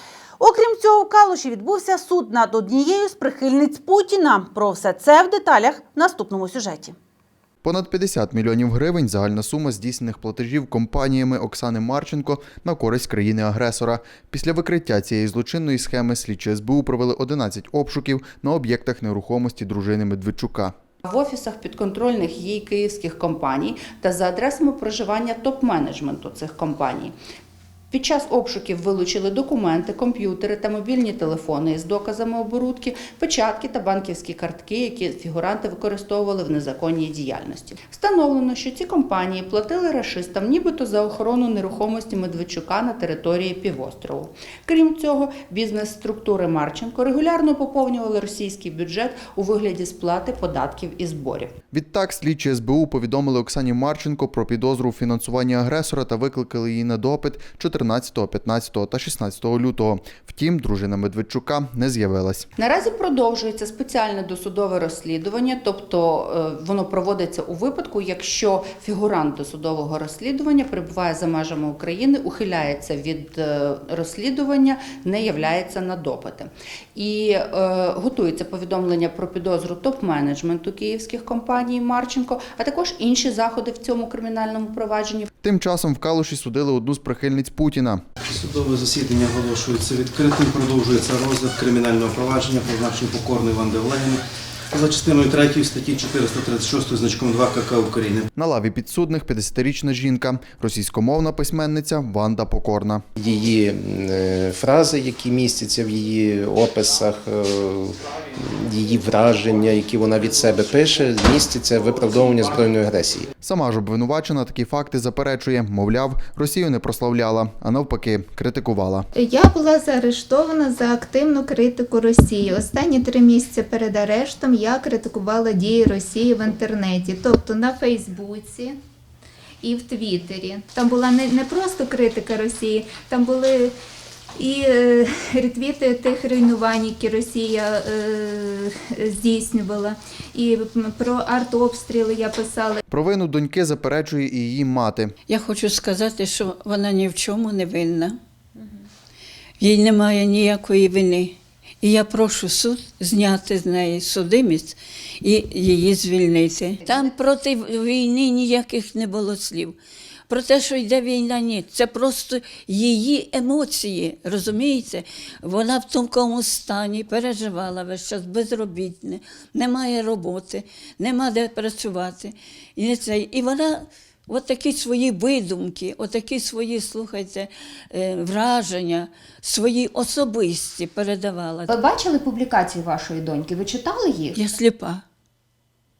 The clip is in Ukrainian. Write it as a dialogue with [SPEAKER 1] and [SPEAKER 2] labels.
[SPEAKER 1] Окрім цього, в Калуші відбувся суд над однією з прихильниць Путіна. Про все це в деталях в наступному сюжеті.
[SPEAKER 2] Понад 50 мільйонів гривень загальна сума здійснених платежів компаніями Оксани Марченко на користь країни-агресора. Після викриття цієї злочинної схеми слідчі СБУ провели 11 обшуків на об'єктах нерухомості дружини Медведчука.
[SPEAKER 3] в офісах підконтрольних їй київських компаній та за адресами проживання топ-менеджменту цих компаній. Під час обшуків вилучили документи, комп'ютери та мобільні телефони із доказами оборудки, печатки та банківські картки, які фігуранти використовували в незаконній діяльності. Встановлено, що ці компанії платили рашистам нібито за охорону нерухомості Медведчука на території півострову. Крім цього, бізнес-структури Марченко регулярно поповнювали російський бюджет у вигляді сплати податків і зборів.
[SPEAKER 2] Відтак слідчі СБУ повідомили Оксані Марченко про підозру у фінансуванні агресора та викликали її на допит 14, 15 та 16 лютого. Втім, дружина Медведчука не з'явилась.
[SPEAKER 3] Наразі продовжується спеціальне досудове розслідування, тобто е, воно проводиться у випадку, якщо фігурант досудового розслідування перебуває за межами України, ухиляється від е, розслідування, не являється на допити. І е, готується повідомлення про підозру топ-менеджменту київських компаній Марченко, а також інші заходи в цьому кримінальному провадженні.
[SPEAKER 2] Тим часом в Калуші судили одну з прихильниць Путіна.
[SPEAKER 4] Судове засідання оголошується відкритим. Продовжується розгляд кримінального провадження про покорний Ванди Олегівни за частиною 3 статті 436 значком 2 КК України.
[SPEAKER 2] На лаві підсудних 50-річна жінка, російськомовна письменниця Ванда Покорна.
[SPEAKER 5] її е, фрази, які містяться в її описах, е, її враження, які вона від себе пише, містяться виправдовування збройної агресії.
[SPEAKER 2] Сама ж обвинувачена такі факти заперечує, мовляв, Росію не прославляла, а навпаки, критикувала.
[SPEAKER 6] Я була заарештована за активну критику Росії. Останні три місяці перед арештом я критикувала дії Росії в інтернеті, тобто на Фейсбуці і в Твіттері. Там була не, не просто критика Росії, там були і е, ретвіти тих руйнувань, які Росія е, здійснювала. І про артобстріли я писала.
[SPEAKER 2] Провину доньки заперечує і її мати.
[SPEAKER 7] Я хочу сказати, що вона ні в чому не винна. В їй немає ніякої вини. І я прошу суд зняти з неї судимість і її звільнити. Там проти війни ніяких не було слів. Про те, що йде війна, ні. Це просто її емоції, розумієте? Вона в такому стані переживала весь час безробітне, немає роботи, нема де працювати. І, це. і вона От такі свої видумки, отакі свої, слухайте, е, враження, свої особисті передавала.
[SPEAKER 8] Ви бачили публікації вашої доньки? Ви читали їх?
[SPEAKER 7] Я сліпа